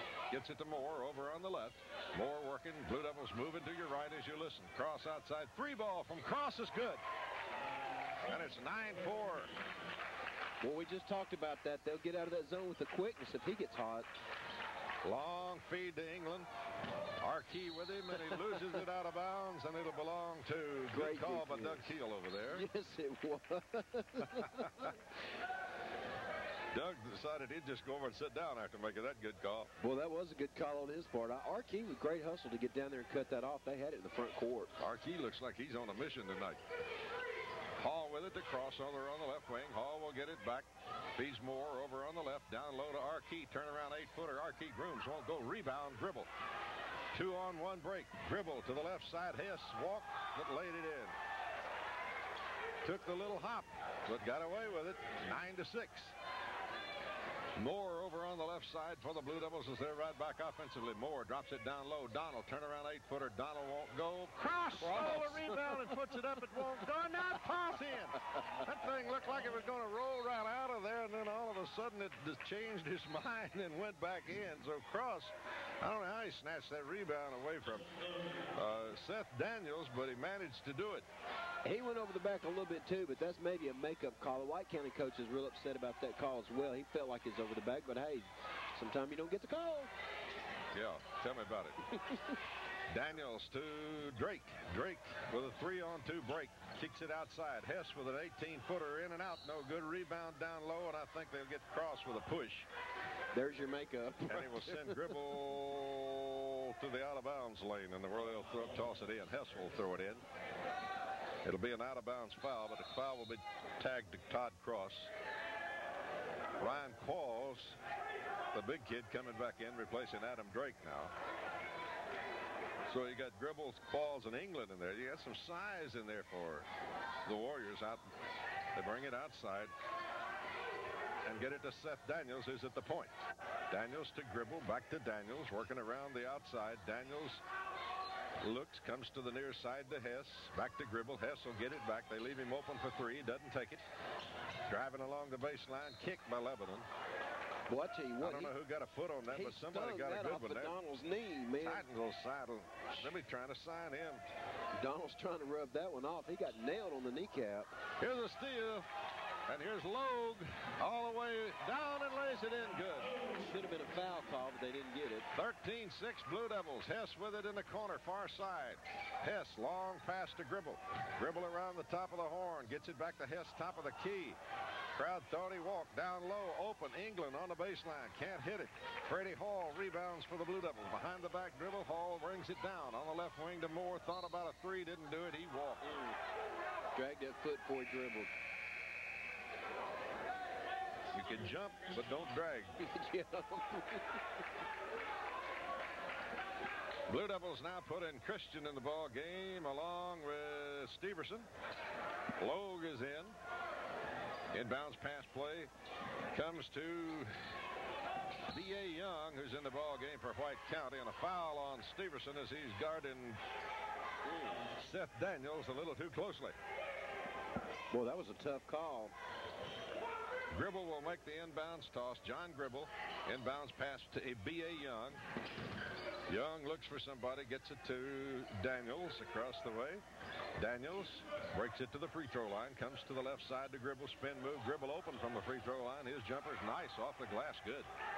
Gets it to Moore over on the left. Moore working. Blue Devils moving to your right as you listen. Cross outside. Three ball from Cross is good. And it's 9-4. Well, we just talked about that. They'll get out of that zone with the quickness if he gets hot. Long feed to England. Arkey with him, and he loses it out of bounds, and it'll belong to great call by Doug Keel over there. Yes, it was. Doug decided he'd just go over and sit down after making that good call. Well, that was a good call on his part. Arkey with great hustle to get down there and cut that off. They had it in the front court. Arkey looks like he's on a mission tonight. Hall with it to cross on the left wing. Hall will get it back. Fees Moore over on the left. Down low to Arkey. Turn around eight-footer. Arkey Grooms won't go. Rebound. dribble. Two on one break. Dribble to the left side. Hess walk, but laid it in. Took the little hop, but got away with it. Nine to six. Moore over on the left side for the Blue Devils as they're right back offensively. Moore drops it down low. Donald turn around eight-footer. Donald won't go. Cross. Oh, a rebound and puts it up. It won't go. Now toss in. That thing looked like it was going to roll right out of there, and then all of a sudden it just changed his mind and went back in. So Cross, I don't know how he snatched that rebound away from uh, Seth Daniels, but he managed to do it. He went over the back a little bit too, but that's maybe a makeup call. The White County coach is real upset about that call as well. He felt like he's over the back, but hey, sometimes you don't get the call. Yeah, tell me about it. Daniels to Drake. Drake with a three-on-two break. Kicks it outside. Hess with an 18-footer in and out. No good. Rebound down low, and I think they'll get cross with a push. There's your makeup. and he will send Gribble to the out-of-bounds lane, and the where they'll throw, toss it in. Hess will throw it in. It'll be an out-of-bounds foul, but the foul will be tagged to Todd Cross. Ryan Qualls, the big kid, coming back in, replacing Adam Drake now. So you got Gribbles, Qualls, and England in there. You got some size in there for the Warriors. Out, They bring it outside and get it to Seth Daniels, who's at the point. Daniels to Gribble, back to Daniels, working around the outside. Daniels Looks, comes to the near side to Hess. Back to Gribble. Hess will get it back. They leave him open for three. Doesn't take it. Driving along the baseline. kick by Lebanon. I tell you what. I don't know who got a foot on that, but somebody got a good one there. Donald's knee, man. Titanville saddle. They'll be trying to sign him. Donald's trying to rub that one off. He got nailed on the kneecap. Here's a steal. And here's Logue all the way down and lays it in good. Should have been a foul call, but they didn't get it. 13-6 Blue Devils. Hess with it in the corner, far side. Hess, long pass to Gribble. Gribble around the top of the horn. Gets it back to Hess, top of the key. Crowd thought he walked down low, open. England on the baseline. Can't hit it. Freddie Hall rebounds for the Blue Devils. Behind the back dribble, Hall brings it down. On the left wing to Moore. Thought about a three, didn't do it. He walked. Mm. Dragged that foot before he dribbled. You can jump, but don't drag. Blue Devils now put in Christian in the ball game along with Steverson. Logue is in. Inbounds pass play comes to B.A. Young, who's in the ball game for White County, and a foul on Steverson as he's guarding Seth Daniels a little too closely. Boy, that was a tough call. Gribble will make the inbounds toss. John Gribble inbounds pass to B.A. Young. Young looks for somebody, gets it to Daniels across the way. Daniels breaks it to the free throw line, comes to the left side to Gribble, spin move. Gribble open from the free throw line. His jumper's nice off the glass, good.